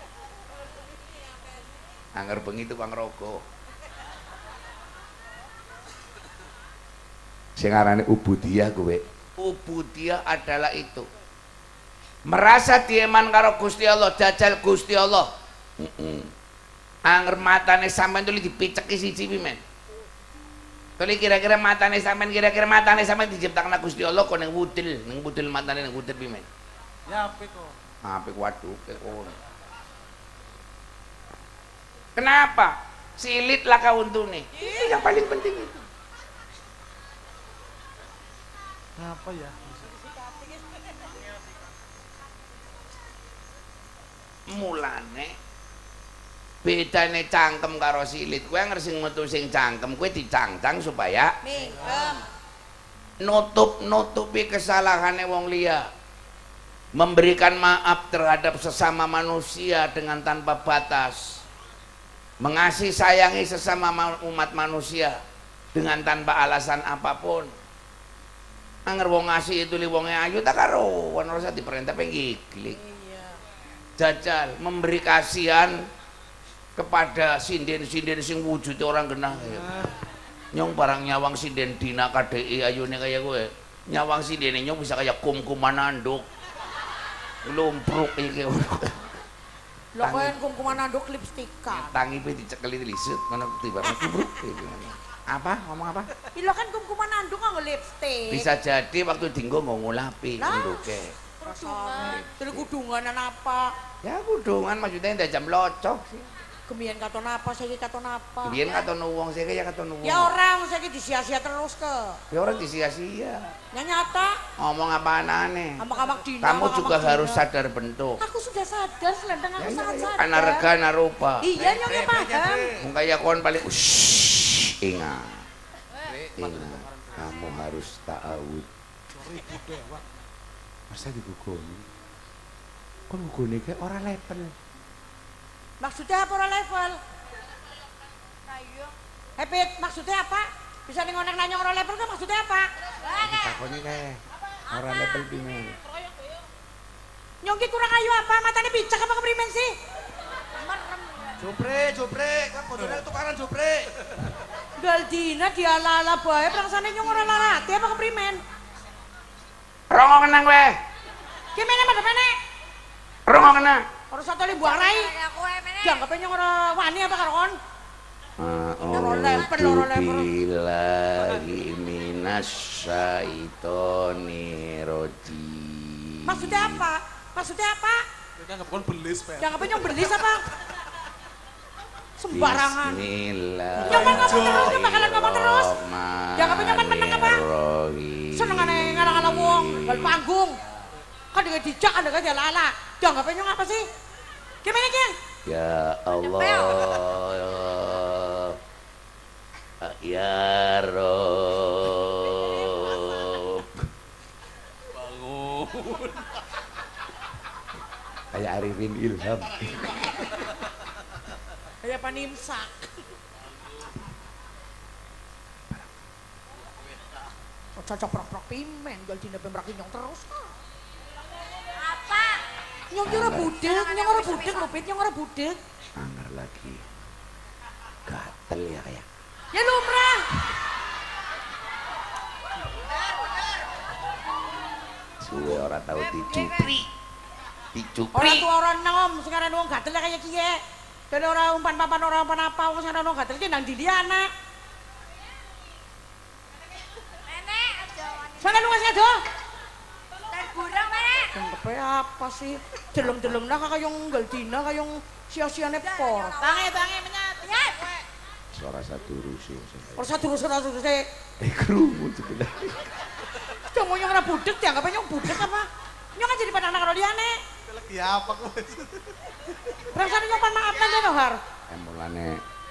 Angger bengi tukang rogo. Sing arane ubudiyah kowe. Ubudiyah adalah itu. Merasa dieman karo Gusti Allah, jajal Gusti Allah. Heeh. Angger matane sampean tuli dipiceki siji pi men. Tuli kira-kira matane sampean kira-kira matane sampean diciptakan Gusti Allah kok ning wudil, ning wudil matane ning wudil pi men. Ya apik kok. Apik waduh kono. Kenapa? Silit lah kauntune. Itu yang paling penting itu. Ngapa ya? mulane bedane cangkem karo silit. Kowe ngersing metu sing cangkem kowe dicangcang supaya Mingkem. nutup-nutupi kesalahane wong liya. Memberikan maaf terhadap sesama manusia dengan tanpa batas. Mengasihi sayangi sesama ma- umat manusia dengan tanpa alasan apa pun. Anger wong ngasih itu li wonge ayu tak karo. Ora usah diperintah penggiglik Iya. jajal memberi kasihan kepada sinden-sinden sing wujudnya orang genah ya. nyong barang nyawang sinden dina KDI ayune kaya gue nyawang sinden nyong bisa kayak kum-kuman anduk lumpruk iki Lo koyen kumkuman anduk lipstikan. tangi pe dicekeli lisut mana tiba lumpruk iki. apa ngomong apa Ilo kan kumkuman anduk nganggo lipstik. bisa jadi waktu dinggo mau ngulapi nduke Kudungan. Terus kudunganan apa? ya kudungan maksudnya ndak jam locok sih Kemian katon apa, saiki katon apa? biyen katon wong sih kaya katon wong Ya orang saiki disia-sia terus ke. ya orang disia-sia Yang nyata, ngomong apa anane amak-amak dina. kamu amak-amak juga dina. harus sadar bentuk Aku sudah sadar, selendang aku sangat sadar. karena rega narupa Iya, nyong ya paham. Wong kaya kon paling ush, ingat ingat kamu harus ta'awud Wak. masa digugoni kon gugoni kayak orang level Maksudnya apa orang level? Hepit, maksudnya apa? Bisa nih ngonek nanya orang level kan maksudnya apa? takutnya kayak orang level pimen Nyongki kurang ayu apa? Matanya picak apa keprimen sih? Jopre, jopre, kan bodohnya tukaran jopre. Galdina diala-ala bae perangsane nyong ora larate apa keprimen? rongok kenang weh Gimana mana mana? rongok kena Ora satu li buang rai. Dianggap nyong ora wani apa karo kon? Loro lemper. Billahi minasyaitonir rajim. Maksudnya apa? Maksudnya apa? Nggak bukan belis, Pak. Dianggap nyong belis apa? Sembarangan. Bismillah. Nyong kan ngomong terus, nyong bakalan ngomong terus. Jangan apa nyaman menang apa? Seneng aneh ngalah-ngalah wong, bal panggung. Kan dengan dijak, kan dengan diala-ala. Dianggap nyong apa sih? Gimana? Ya Allah. Ya Rob. Bangun. Kayak Arifin Ilham. Kayak panimsak. Oh, cocok prok-prok pimen, gal dina pembrak nyong terus. Apa? Nyong ora budek, nyong ora budek lho, nyong ora budek. Anger lagi. Gatel ya kayak. Ya lumrah. Suwe ora tau dicupri. Dicupri. Ora tuwa ora nom, sekarang wong gatel kaya kiye. Dan ora umpan papan ora umpan apa, wong sekarang wong gatel ki nang dili anak. Nenek, aja wani. Sana lu ngasih ado. Kenapa apa sih? Deleng-deleng nah kayong galdina kayong sia-siane por. Bange, bange, menyat. Menyat. Suara satu rusuh. Ora satu ora satu sih. Eh kerumun sebelah. Cuma nyong ora budek dianggap nyong budek apa? Nyong kan jadi padang karo liane. Kita lagi apa kok? Rasane nyong pan maaf nang dene har. Eh mulane